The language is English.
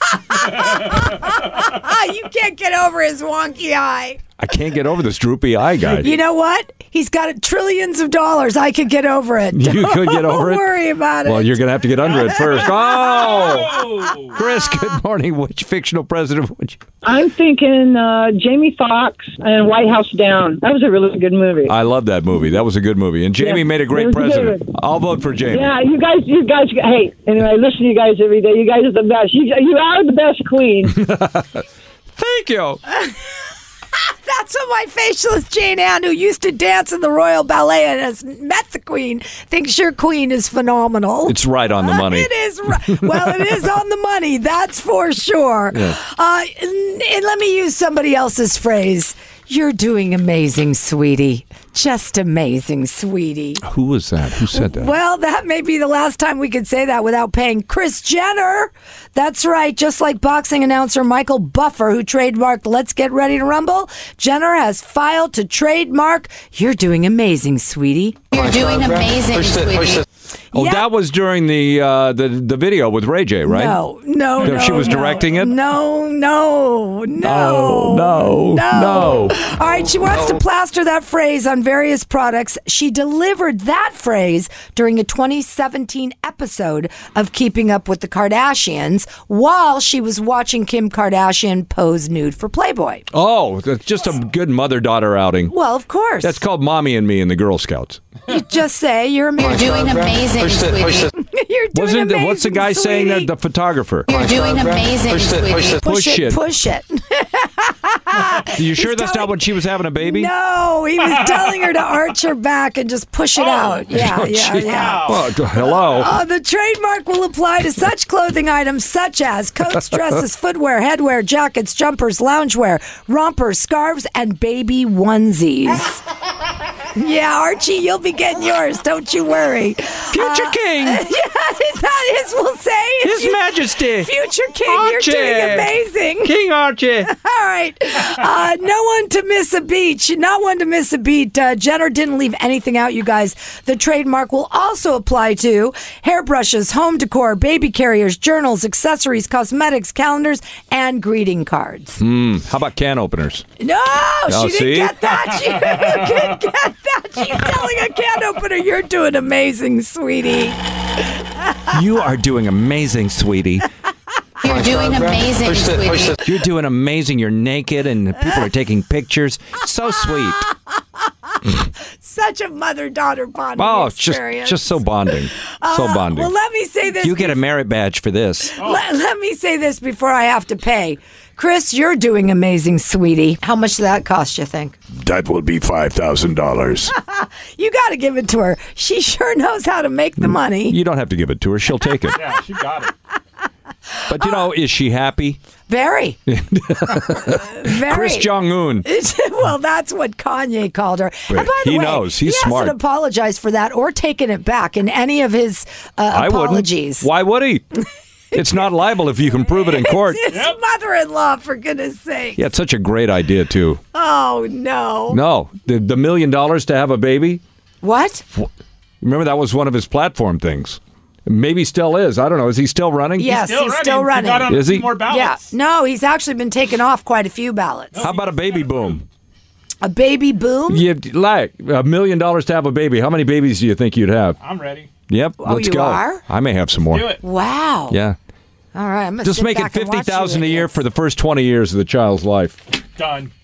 Ah, you can't get over his wonky eye. I can't get over this droopy eye guy. You know what? He's got trillions of dollars. I could get over it. You could get over Don't it. worry about it. Well, you're going to have to get under it first. Oh, Oh. Chris. Good morning. Which fictional president would you? I'm thinking uh, Jamie Foxx and White House Down. That was a really good movie. I love that movie. That was a good movie, and Jamie Yeah, made a it great was president. good. I'll vote for Jamie. yeah, you guys, you guys. Hey, anyway, I listen to you guys every day. You guys are the best. You, you are the best queen. Thank you. That's what my facialist Jane Ann, who used to dance in the Royal Ballet and has met the Queen, thinks your Queen is phenomenal. It's right on the Uh, money. It is. ri- Well, it is on the money. That's for sure. Uh, n- and let me use somebody else's phrase. You're doing amazing, sweetie. Just amazing, sweetie. Who was that? Who said that? Well, that may be the last time we could say that without paying Chris Jenner. That's right. Just like boxing announcer Michael Buffer, who trademarked Let's Get Ready to Rumble, Jenner has filed to trademark You're Doing Amazing, Sweetie. You're doing amazing, sweetie. Oh, yeah. that was during the uh, the the video with Ray J, right? No, no, No, no. she was no. directing it? Oh, No, no, no. no, no. All right, she wants to plaster that phrase on various products. She delivered that phrase during a 2017 episode of Keeping Up with the Kardashians while she was watching Kim Kardashian pose nude for Playboy. Oh, that's just a good mother daughter outing. Well, of course. That's called Mommy and Me and the Girl Scouts. you just say you're You're amazing. doing amazing, sweetie. you're doing Wasn't it? amazing, What's the guy saying sweetie. that? The photographer. You're doing amazing, sweetie. Push, Push it, it. push it. you sure He's that's telling- not when she was having a baby? No, he was telling her to arch her back and just push it out. Yeah, Oh, yeah, gee. yeah. Oh, d- hello. Uh, the trademark will apply to such clothing items such as coats, dresses, footwear, headwear, jackets, jumpers, loungewear, rompers, scarves, and baby onesies. Yeah, Archie, you'll be getting yours. Don't you worry. Uh, Future King, Yeah, that is, we'll say. it's His Majesty, Future King, you're doing Archie. amazing. King Archie. All All right. Uh, no one to miss a beat. Not one to miss a beat. Uh, Jenner didn't leave anything out, you guys. The trademark will also apply to hairbrushes, home decor, baby carriers, journals, accessories, cosmetics, calendars, and greeting cards. How about can openers? No, she Hmm. didn't Oh, see? get that. She didn't get that. She's telling a can opener, you're doing amazing, sweetie. You are doing amazing, sweetie. You're doing amazing, sweetie. You're doing amazing. You're naked and people are taking pictures. So sweet. Such a mother daughter bonding Oh, it's just experience. just so bonding. So Uh, bonding. Well, let me say this. you get a merit badge for this. Let, let me say this before I have to pay. Chris, you're doing amazing, sweetie. How much did that cost you think? That will be five thousand dollars. You got to give it to her. She sure knows how to make the money. You don't have to give it to her. She'll take it. Yeah, she got it. But you know, is she happy? Very. Very. Chris Jong Un. well, that's what Kanye called her. Wait, and by the he way, knows. he He's smart. hasn't apologized for that or taken it back in any of his uh, I wouldn't. apologies. Why would he? It's not liable if you can prove it in court. His mother-in-law, for goodness' sake! Yeah, it's such a great idea too. Oh no! No, the, the million dollars to have a baby. What? Remember that was one of his platform things. Maybe still is. I don't know. Is he still running? Yes, Still he's running. still running. He got on Is a few he? more Yeah. ballots. No, he's actually been taken off quite a few ballots. How about a baby boom? A baby boom? You like a million dollars to have a baby. How many babies do you think you'd have? I'm ready. Yep, let's Oh, you go. are? I may have some more. Do it. Wow. Yeah, All right. I'm gonna just sit make it back and watch fifty thousand you a year idiots. for the first twenty years of the child's life. Done.